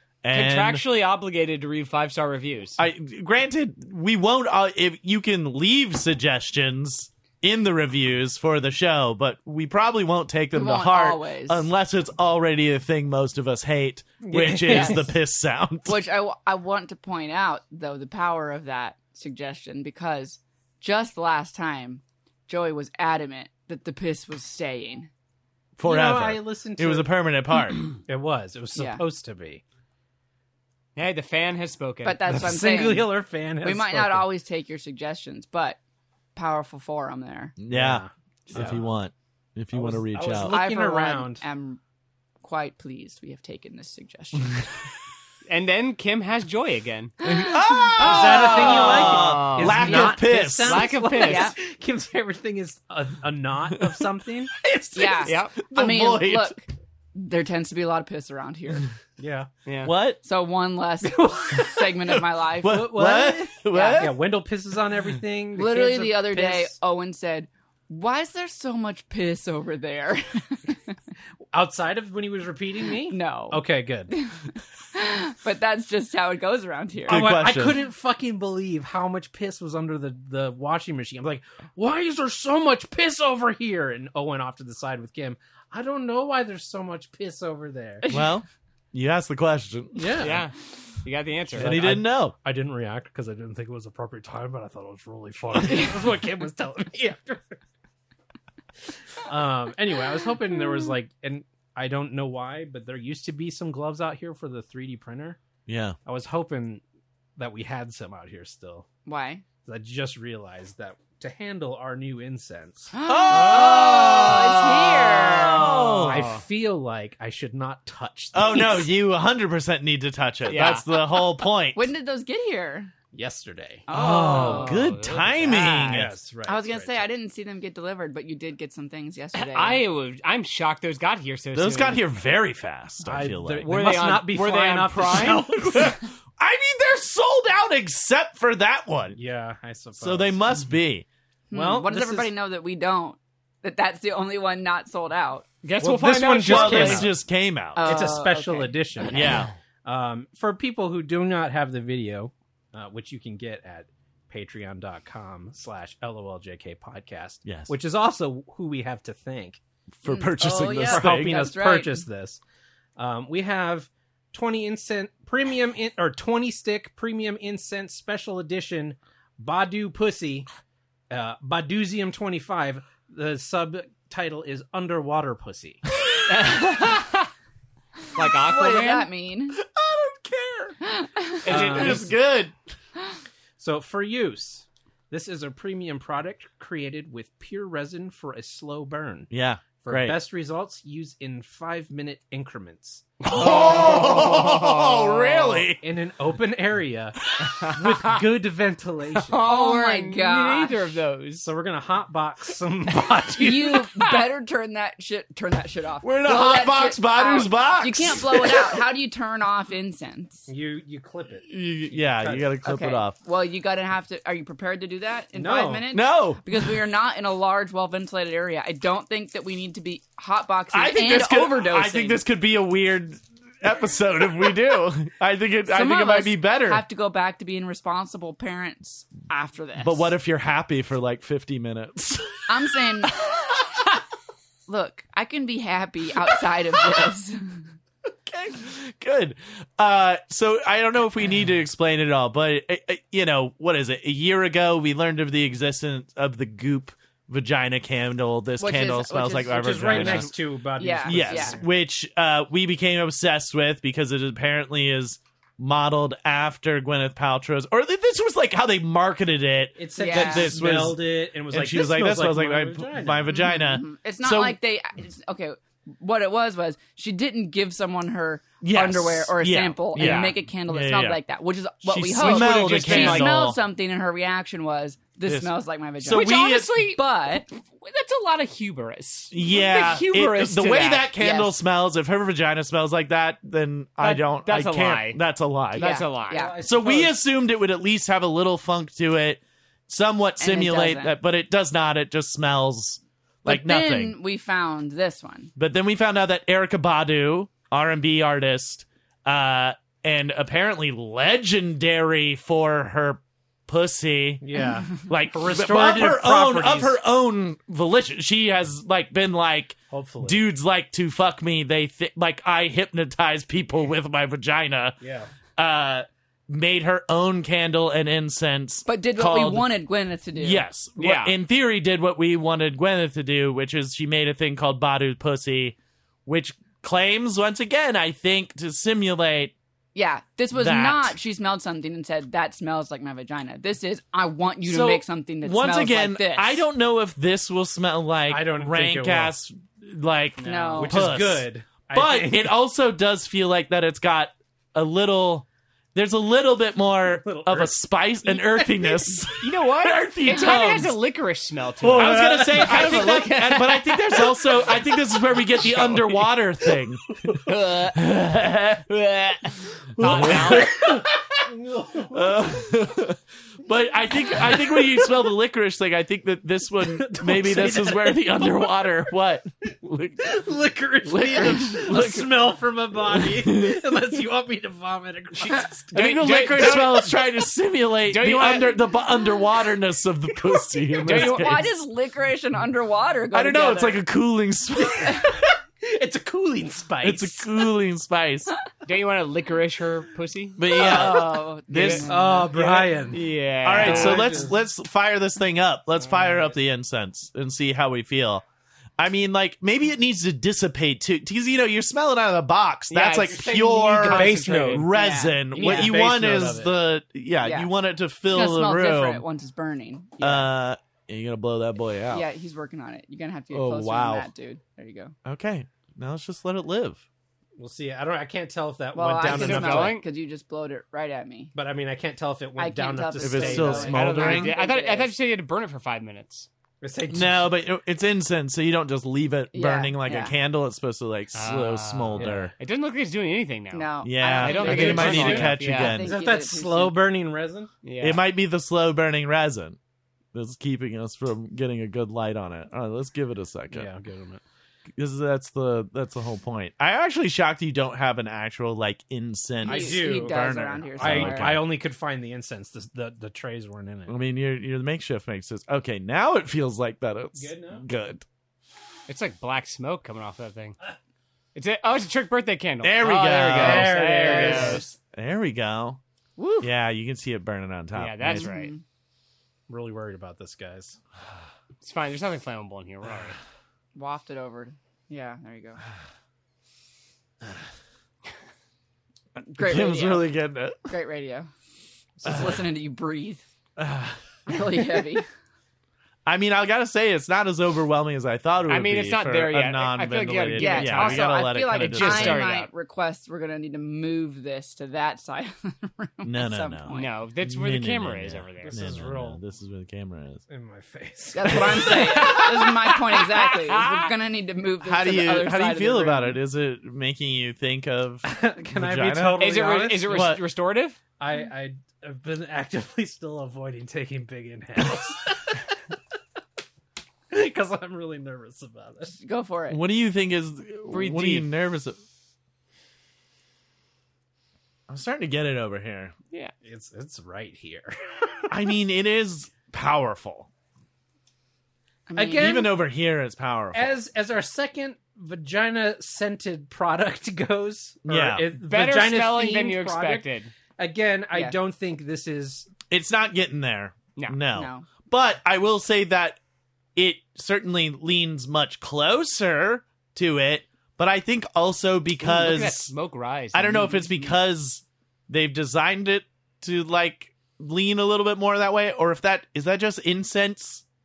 And contractually obligated to read five star reviews. I, granted, we won't. Uh, if you can leave suggestions in the reviews for the show, but we probably won't take them We to won't heart always. unless it's already a thing most of us hate, which Yes. is the piss sound. Which I, w- I want to point out, though, the power of that suggestion because just last time, Joey was adamant that the piss was staying. Forever. You know, I listened to it was a permanent part. it was. It was Yeah. supposed to be. hey, the fan has spoken. But that's The what I'm saying. singular fan has We might not spoken. always take your suggestions, but powerful forum there. yeah. if So- you want if you I want to was- reach I was out li- I, Looking for one, around. am quite pleased we have taken this suggestion. and then Kim has joy again. Is that a thing you like? Oh. Is Lack of not piss. sounds? Lack of Yeah. Kim's favorite thing is a, a knot of something. yeah. Yep. I mean, void. look, there tends to be a lot of piss around here. yeah. Yeah. what So one less segment of my life. what what? what, Yeah, Wendell pisses on everything. The Literally kids the are other day, pissed. Owen said, "Why is there so much piss over there?" outside of when he was repeating me. no, Okay, good. but that's just how it goes around here. Good I went- question. I couldn't fucking believe how much piss was under the, the washing machine. I'm like, why is there so much piss over here? And Owen off to the side with Kim. I don't know why there's so much piss over there. well you asked the question Yeah. Yeah. You got the answer. and he didn't know I didn't react because I didn't think it was appropriate time, but I thought it was really funny. That's what Kim was telling me after. um. Anyway, I was hoping there was like, and I don't know why, but there used to be some gloves out here for the 3D printer. yeah I was hoping that we had some out here still. Why? 'Cause I just realized that to handle our new incense, Oh, Oh. I feel like I should not touch. oh no these you 100% need to touch it Yeah. that's the whole point When did those get here? Yesterday. oh, look good at timing that. yes, right. I was gonna right. say I didn't see them get delivered, but you did get some things yesterday. I would, I'm shocked those got here so those soon. got here very fast i, I- feel they- like Were Were must they on, not be were they flying on off the Prime? i mean they're sold out except for that one Yeah, I suppose. so they must be Hmm, well, what does this everybody is- know that we don't? That that's the only one not sold out. Guess Well, we'll find this out. one just well shortly. came this out. just came out Oh. It's a special okay. edition. yeah Um, for people who do not have the video, uh, which you can get at patreon.com slash loljk podcast, Yes. which is also who we have to thank for Mm. purchasing Oh, this yeah. for thing. helping us That's right. purchase this. Um, we have 20 incense premium in, or 20 stick premium incense special edition Badu Pussy uh, Baduzium 25. The subtitle is Underwater Pussy. like What does Aquaman. that mean? Is it Um, it's good? So for use, this is a premium product created with pure resin for a slow burn. Yeah. For Great. best results, use in five minute increments. Oh, really? in an open area with good ventilation. Oh we're my in gosh. Neither of those. So we're gonna hotbox some body. You better turn that shit. Turn that shit off. We're in a Blow hot that box, shit Badu's out. box. You can't blow it out. How do you turn off incense? you you clip it. You- yeah, you got to clip okay. it off. Well, you gotta have to. Are you prepared to do that in No. five minutes? No. Because we are not in a large, well ventilated area. I don't think that we need to be hot boxing I think and this could, overdosing. I think this could be a weird episode if we do. I think it. I Some think it of might us be better. Have to go back to being responsible parents after this. but what if you're happy for like 50 minutes? I'm saying? look, I can be happy outside of this. okay, good. Uh, so I don't know if we need to explain it all, but uh, uh, you know what is it? A year ago, we learned of the existence of the goop vagina candle. This Which is- candle which smells is- like our which Which is right vagina. next to body. Yeah. Yes, which uh, we became obsessed with because it apparently is modeled after Gwyneth Paltrow's, or th- this was like how they marketed it. It said That that this this was- smelled it and was and like she was like, "That smells like, my, vagina." my vagina." Mm-hmm. Mhm. It's not So- like they. it's- okay, what it was was she didn't give someone her Yes. underwear or a Yeah. sample Yeah. and make a candle that Yeah, smelled yeah. like that, which is what she we smelled hoped. a She She candle. smelled something, and her reaction was, "This This- smells like my vagina." So Which we- honestly, but that's a lot of hubris. Yeah, What's the hubris the to way that, that? candle Yes. smells. If her vagina smells like that, then I That- don't. that's I a can't, lie. That's a lie. That's Yeah, a lie. yeah. I So we suppose- assumed it would at least have a little funk to it, somewhat And it simulate doesn't. that, but it does not. It just smells like but then nothing. we found this one. But then we found out that Erica Badu, R and B artist, uh, and apparently legendary for her pussy, yeah. like of restorative her own of properties. her own volition. She has like been like, Hopefully, dudes like to fuck me. They th- like I hypnotize people with my vagina. Yeah. Uh, made her own candle and incense. But did what Called- we wanted Gwyneth to do. Yes. What- Yeah. in theory, did what we wanted Gwyneth to do, which is she made a thing called Badu Pussy, which claims, once again, I think, to simulate. Yeah. This was That. not she smelled something and said, That smells like my vagina. This is I want you to So, make something that once smells again, like this. I don't know if this will smell like I don't think it rank will. ass, like, No. which puss. is good. I But think. it also does feel like that it's got a little. There's a little bit more Little of a earth. spice and earthiness. You know what? Earthy it kind of has tones. a licorice smell to it. I was gonna say, Kind I of think a that, but I think there's also, I think this is where we get the underwater thing. Not now. Uh, but I think, I think when you smell the licorice thing, I think that this one, maybe say this is where the underwater what. licorice, Licorice. licorice, a smell from a body. unless you want me to vomit across. I think the Don't- licorice don't- smell is trying to simulate Don't the you wanna- under the bu- underwaterness of the pussy. in Don't this you- case. Why does licorice and underwater go I don't know. It's like together? a cooling. Sp- it's a cooling spice. it's a cooling spice. Don't you want to licorice her pussy? But yeah. Oh, This- damn. oh, Brian. Yeah. All right, so Gorgeous. let's let's fire this thing up. Let's fire up the incense and see how we feel. I mean, like maybe it needs to dissipate too, because you know you're smelling out of the box. Yeah, That's like it's- pure you need the base note. resin. Yeah. You What need you the base want note is of it. the yeah, Yeah. You want it to it's gonna fill the smell room. different once it's burning. Yeah. Uh, and you're gonna blow that boy out. Yeah, he's working on it. You're gonna have to get Oh, closer wow. than that, dude. There you go. Okay, now let's just let it live. We'll see. I don't. I can't tell if that Well, went I down can another enough. smell going? it because you just blowed it right at me. But I mean, I can't tell if it I went can't down enough to tell if stay. it's still going. small. I, don't know. Smoldering? I, thought, I thought you said you had to burn it for five minutes. I say- No, but it- it's incense, so you don't just leave it Yeah, burning like yeah. a candle. It's supposed to like slow Ah. smolder. It doesn't look like it's doing anything now. No. Yeah, Oh, I don't I think think it it's might need to enough. catch Yeah. again. I think Is you that did that it too slow soon. burning resin? Yeah. It might be the slow burning resin that's keeping us from getting a good light on it. All right, let's give it a second. I'll give him it. because that's the that's the whole point. I actually shocked you don't have an actual like incense. I He- do, He does burner. around here I somewhere. I only could find the incense. The, the the trays weren't in it. I mean, your your makeshift makes this okay. Now it feels like that. It's Good now? Good. It's like black smoke coming off that thing. It's a, oh, it's a trick birthday candle. There we Oh, go. There, it goes. There it there is. it goes. There we go. Woo. Yeah, you can see it burning on top. Yeah, that's Nice. right. Mhm. really worried about this, guys. It's fine. There's nothing flammable in here. We're all right. Wafted over. Yeah, there you go. Great Kim's radio. really getting it. Great radio. It's Just listening to you breathe. Ah. Really heavy. I mean, I gotta say, it's not as overwhelming as I thought it would I mean, be it's not for there a yet. I- I non-ventilated- feel like you gotta yeah, get it. we also, gotta I let it feel like it kinda just just I started might up. request we're gonna need to move this to that side of the room. No, at no, some no. point. No, that's where No, the no, camera no, is no. over there. This No, is no, no. real. This is where the camera is. In my face. That's what I'm saying. this is my point exactly. is we're gonna need to move this How to do the you other how do you side of the feel about room. it? Is it making you think of? Can I Vagina? be totally Is it re- honest? is it res- What? restorative? I I have been actively still avoiding taking big inhales because I'm really nervous about it. Go for it. What do you think is? Breathe what are you deep. nervous? Of? I'm starting to get it over here. It's it's right here. I mean, it is powerful. I mean, Again- Even over here, it's powerful. As as our second vagina scented product goes, or Yeah. it- Better vagina smelling than themed you product, expected. Again, I Yeah. don't think this is it's not getting there. No. no. no. But I will say that it certainly leans much closer to it. But I think also Ooh, look at Mm-hmm. that because smoke rise. I don't know if it's because they've designed it to like lean a little bit more that way, or if that is that just incense